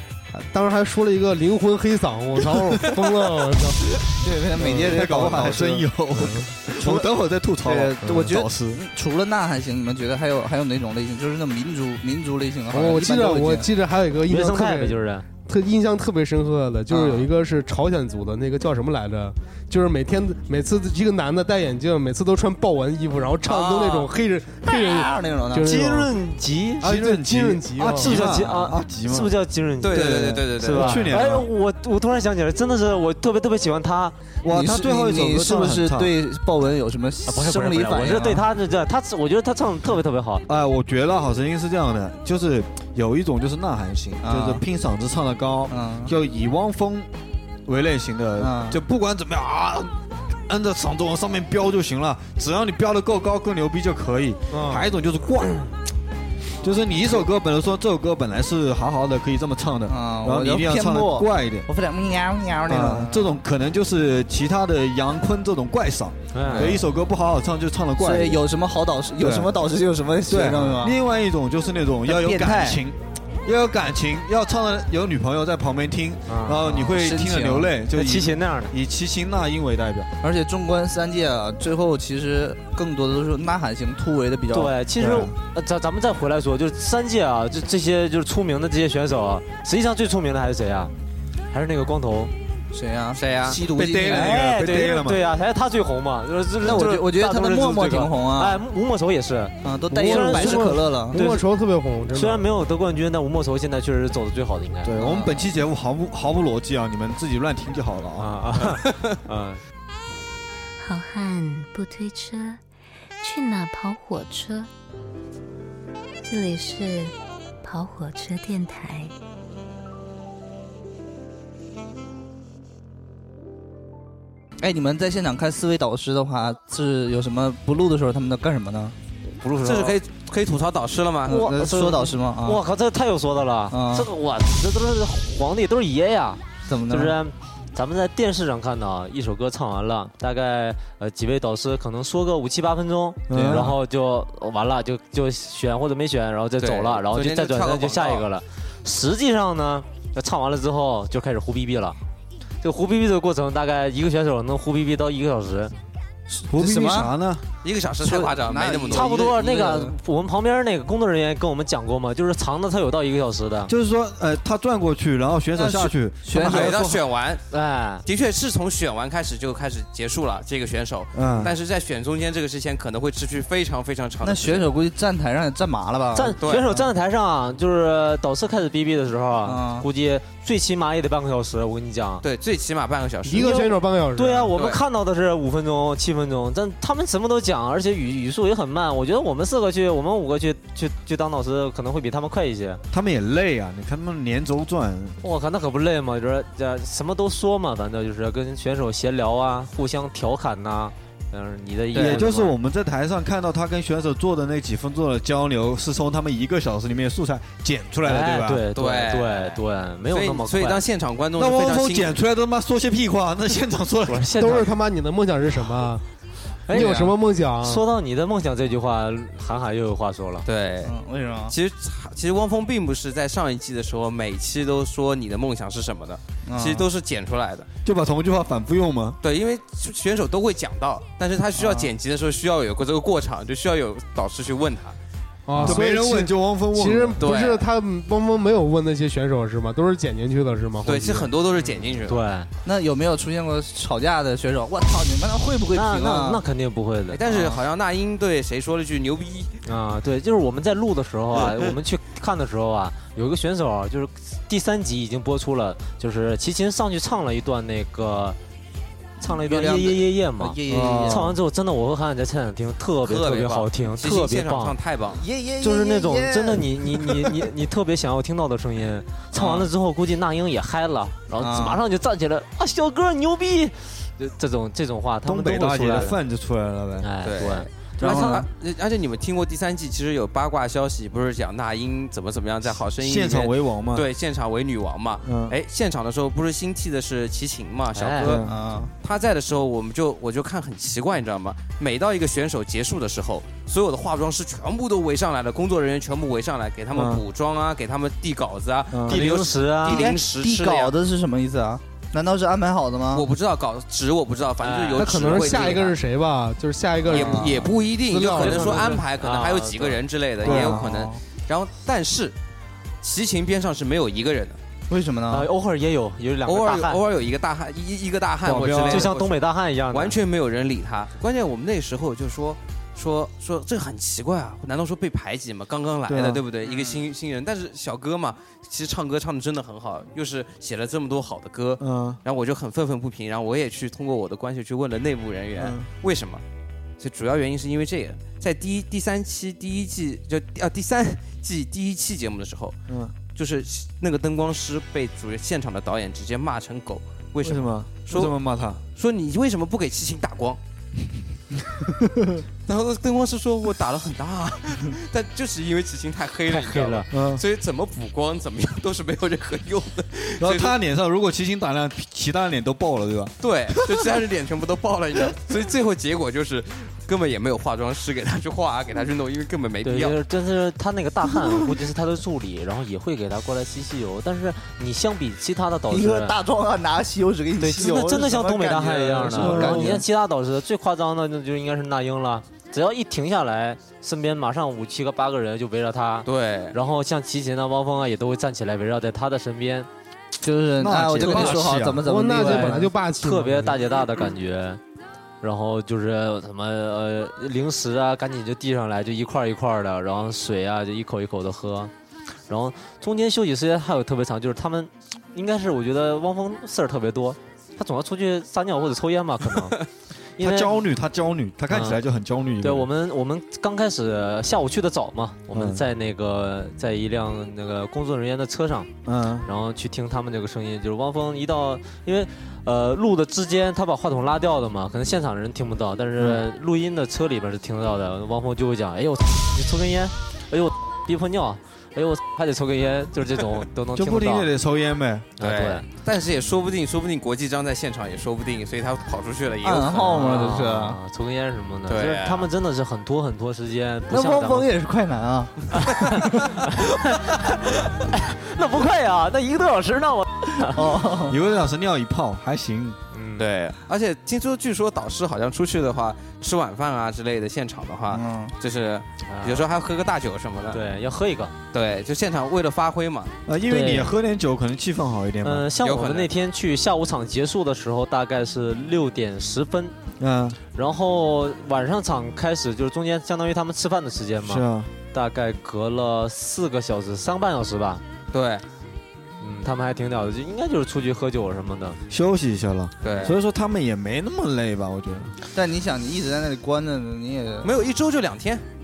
当时还说了一个灵魂黑嗓，我操，我疯了！我操， 对，每节人太家搞搞不不好好，啊真有。我等会儿再吐槽对啊。我觉得导师除了呐喊型，你们觉得还有还有哪种类型？就是那种民族民族类型的。好像哦我一记般都得啊有我见记得还有一个印原象生特态别呗，就是。特印象特别深刻的，就是啊有一个是朝鲜族的那个叫什么来着？就是每天每次一个男的戴眼镜，每次都穿豹纹衣服，然后唱啊的都那种黑人、黑人，啊那种的就。是金那种润吉啊对金润吉吉啊，哦是不是叫吉金嘛啊啊吉嘛，是不是叫金润吉？对对对对对对是吧？去年哎，吧我我突然想起来，真的是我特别特别喜欢他。哇，你他是最后一你首你歌是不唱得很是差？对豹纹有什么啊，啊不是不生是不理是，反我应是啊？对他这这他，我觉得他唱的特别特别好。哎，我觉得好声音是这样的，就是有一种就是呐喊型，啊就是拼嗓子唱的高，嗯就以汪峰为类型的啊，就不管怎么样啊，按着嗓子往嗯 上面飙就行了，只要你飙得够高、够牛逼就可以。还有一种就是挂，就是你一首歌，本来说这首歌本来是好好的，可以这么唱的，然后啊我你一就定要偏唱的颇怪一点。我非得喵喵那啊种。，这种可能就是其他的杨坤这种怪嗓，嗯哎有一首歌不好好唱就唱的怪一所点，以有什么好导师，对有什么导师就有什么学生是吧？对，另外一种就是那种嗯要有感情，要有感情，要唱的有女朋友在旁边听，嗯啊然哦后你会听着流泪，就以齐秦那样的，以齐秦那英为代表。而且纵观三届啊，最后其实更多的都是呐喊型突围的比较。对，其实呃咱咱们再回来说，就是三届啊，就这些就是出名的这些选手啊，实际上最出名的还是谁啊？还是那个光头。谁呀、谁呀、吸毒被进逮去了那个哎被对逮了嘛对呀、还是啊他最红嘛。就是那我觉我觉得他的默默挺红啊哎，吴莫愁也是啊，都代言了百事可乐了吴莫愁特别红，真虽的。然没有得冠军，但吴莫愁现在确实是走的最好的，应该。对我们本期节目毫不毫不逻辑啊，你们自己乱听就好了啊。啊，好汉不推车，去哪跑火车？这里是跑火车电台。哎，你们在现场看四位导师的话，是有什么不录的时候他们都干什么呢？不录这是可以可以吐槽导师了吗？我啊说导师吗？啊，我靠，这太有说的了啊！这个我这都是皇帝，都是爷呀。怎嗯么呢就是咱们在电视上看到一首歌唱完了，大概呃几位导师可能说个五七八分钟，对啊然后就完了，就就选或者没选，然后再走了，对然后中就间再就转跳个身就广下一告个了。实际上呢，那唱完了之后就开始胡逼逼了。这个胡逼逼的过程大概一个选手能胡逼逼到一个小时。胡逼逼啥呢？一个小时太夸张，没那么多。差不多。那一个我们旁边那个工作人员跟我们讲过嘛，就是长的它有到一个小时的，就是说，呃，他转过去，然后选手下去，他们还对要到做选完，哎，的确是从选完开始就开始结束了这个选手，嗯但是在选中间这个之前可能会持续非常非常长那的时间。选手估计站台上也站麻了啊吧？站选手站在台上啊，就是导师开始逼逼的时候啊，估计最起码也得半个小时。我跟你讲，嗯对，最起码半个小时。对啊，我们对看到的是五分钟、七分钟，但他们什么都讲，而且语语速也很慢。我觉得我们四个去，我们五个去去去当导师，可能会比他们快一些。他们也累啊，你看他们连轴转，我靠，那可不累嘛，就是这什么都说嘛，反正就是跟选手闲聊啊，互相调侃呐、嗯，你的意见也就什是么我们在台上看到他跟选手做的那几分钟的交流，是从他们一个小时里面素材剪出来哎的，吧？对对对，没有所以那么快。所以当现场观众那是非汪常峰辛苦剪出来都他妈说些屁话，那现场说都是他妈你的梦想是什 么？哎你有什么梦想？嗯说到你的梦想这句话，韩寒又有话说了。对，嗯为什么？其实其实汪峰并不是在上一季的时候每期都说你的梦想是什么的，嗯其实都是剪出来的。就把同一句话反复用吗？对，因为选手都会讲到，但是他需要剪辑的时候需要有过这个过场，就需要有导师去问他。啊，就所以其其实不是对他们汪峰没有问那些选手是吗？都是剪进去的是吗？对，其实很多都是剪进去的。对，那有没有出现过吵架的选手？我操，你们那会不会评啊？肯定不会的哎但是好像那英对谁说了一句牛逼，啊，对，就是我们在录的时候 啊，我们去看的时候啊，有一个选手啊就是第三集已经播出了，就是齐秦上去唱了一段那个。唱了一段月夜亮的夜夜夜哎嘛，夜夜夜夜唱完之后，真的我和韩寒在现场听，特别特别棒好听，齐秦特别现场棒唱，太棒，耶哎耶就是那种真的你你你 你你特别想要听到的声音，唱啊完了之后，估计那英也嗨了，然后啊马上就站起来啊，小哥牛逼，就这种这种话，他东们都北大会出姐来的的。饭就出来了呗。哎，对对。而然且后而而且你们听过第三季，其实有八卦消息，不是讲那英怎么怎么样在《哎好声音》里面现场为王嘛对，现场为女王嘛。嗯哎，现场的时候不是新替的是齐秦嘛，小哎哥嗯啊，他在的时候，我们就我就看很奇怪，你知道吗？每到一个选手结束的时候，所有的化妆师全部都围上来了，工作人员全部围上来，给他们嗯补妆啊，给他们递稿子啊，递流零食啊递零食递吃的呀稿子是什么意思啊？难道是安排好的吗？我不知道稿纸我不知道，反哎正就有那纸可能会是递下一给个他是谁吧？就是下一个也啊不也不一定，资有料可能是说吧安排，可能还有几个人之类的，对也有可能。然后，但是齐秦边上是没有一个人的，为什么呢？啊偶尔也有有两偶个大尔汉，偶尔有一个大汉，一一个大汉保或者镖之类的，就像东北大汉一样的完全没有人理他。关键我们那时候就说说说这很奇怪啊，难道说被排挤吗？刚刚来对的，啊对不对？一个新新人，但是小哥嘛，其实唱歌唱的真的很好，又是写了这么多好的歌，嗯，然后我就很愤愤不平，然后我也去通过我的关系去问了内部人员嗯为什么。所以主要原因是因为这个，在第一第三期第一季就啊第三季第一期节目的时候，嗯，就是那个灯光师被主现场的导演直接骂成狗，为什么？为什么说为什么骂他？ 说你为什么不给齐秦打光？ 然后灯光师说我打了很大啊，但就是因为纸巾太黑了，你知道吧？所以怎么补光怎么样都是没有任何用的。然所后以他脸上如果骑行打量，其他人脸都爆了，对吧？对，就其他人脸全部都爆了，你知道？所以最后结果就是根本也没有化妆师给他去画啊，给他去弄，因为根本没必对，要就。是真是他那个大汉，我估计是他的助理，然后也会给他过来吸吸油。但是你相比其他的导一师，个大壮啊，拿吸油纸给你对，吸真油，的真的像东北大汉一样是的。啊吧然后你看其他导师最夸张的，那就应该是那英了。只要一停下来，身边马上五七个八个人就围着他。对，然后像齐秦啊、汪峰啊，也都会站起来围绕在他的身边。就是那哎我就跟你说好霸气啊怎么怎么地哇那这本来就霸气嘛特别大姐大的感觉。然后就是什么呃零食啊，赶紧就递上来，就一块儿一块儿的，然后水啊就一口一口的喝，然后中间休息时间还有特别长，就是他们应该是我觉得汪峰事儿特别多，他总要出去撒尿或者抽烟吧，可能。因为他焦虑，他焦虑，他看起来就很焦虑一个人。对我们，我们刚开始下午去的早嘛，我们嗯在那个在一辆那个工作人员的车上，嗯，然后去听他们这个声音，就是汪峰一到，因为呃录的之间他把话筒拉掉的嘛，可能现场人听不到，但是录音的车里边是听得到的。汪峰就会讲，哎呦， 你抽根烟，哎呦， 憋破尿，哎呦， 还得抽根烟，就是这种 都能就听不得停到的。得抽烟呗。对对，但是也说不定，说不定国际章在现场也说不定，所以他跑出去了也有可能。啊抽根烟什么的，对就是他们真的是很拖很拖时间。不那像咱汪们峰也是快男啊，那不快呀，那一个多小时那我。一个多小时尿一泡还行。嗯，对，而且听说据说导师好像出去的话，吃晚饭啊之类的，现场的话，就是有时候还喝个大酒什么的。对，要喝一个。对，就现场为了发挥嘛。呃，因为你喝点酒，可能气氛好一点嘛。嗯，像我们那天去下午场结束的时候，大概是六点十分，嗯，然后晚上场开始就是中间相当于他们吃饭的时间嘛，是啊，大概隔了四个小时，三个半小时吧。对，嗯，他们还挺屌的，就应该就是出去喝酒什么的。休息一下了。对所以说他们也没那么累吧？我觉得。但你想，你一直在那里关着，你也没有一周就两天